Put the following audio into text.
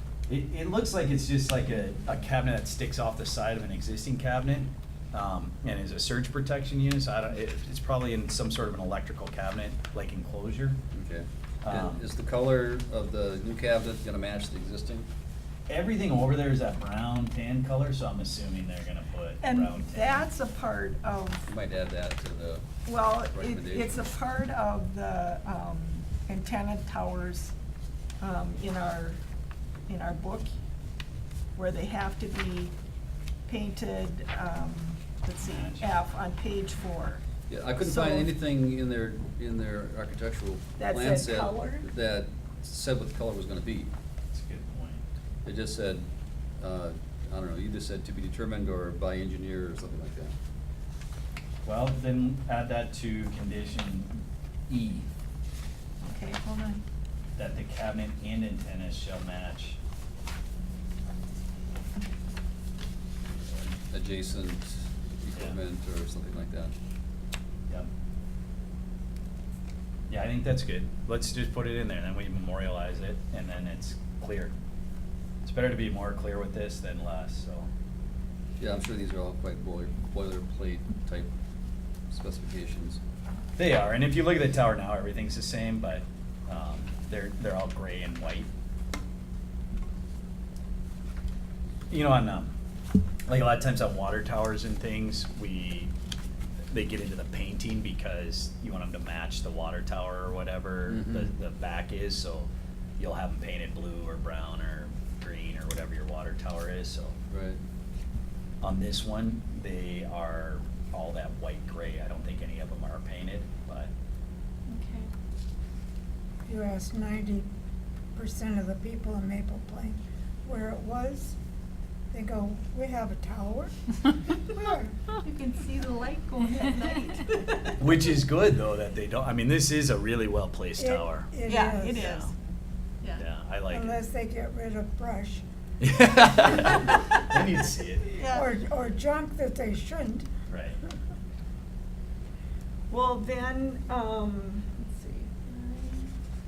it, it looks like it's just like a, a cabinet that sticks off the side of an existing cabinet, um, and is a surge protection unit, so I don't, it, it's probably in some sort of an electrical cabinet, like enclosure. okay. Um, And is the color of the new cabinet gonna match the existing? Everything over there is that brown tan color, so I'm assuming they're gonna put brown and tan. that's a part of You might add that to the, Well, it, Recommendation. it's a part of the, um, antenna towers, um, in our, in our book, where they have to be painted, um, let's see, Match. F on page four. yeah, I couldn't find So- anything in their, in their architectural That plan said set color? that said what the color was gonna be. That's a good point. It just said, uh, I don't know, either said to be determined or by engineer or something like that. Well, then add that to condition E. Okay, hold on. that the cabinet and antennas shall match. Adjacent equipment or something like that. Yep. Yeah, I think that's good. Let's just put it in there, then we memorialize it, and then it's clear. It's better to be more clear with this than less, so. Yeah, I'm sure these are all quite boiler, boilerplate type specifications. They are, and if you look at the tower now, everything's the same, but, um, they're, they're all gray and white. You know, on, um, like a lot of times on water towers and things, we, they get into the painting because you want them to match the water tower or whatever the, Mhm. the back is, so you'll have them painted blue or brown or green or whatever your water tower is, so. Right. On this one, they are all that white gray. I don't think any of them are painted, but Okay. You asked ninety percent of the people in Maple Plain where it was. They go, we have a tower. Where? You can see the light going at night. which is good though that they don't. I mean, this is a really well placed tower. It is. Yeah, it Yeah. is. yeah, I like Unless they get rid of brush it. I need to see it. Yeah. or, or junk that they shouldn't. Right. Well, then, um,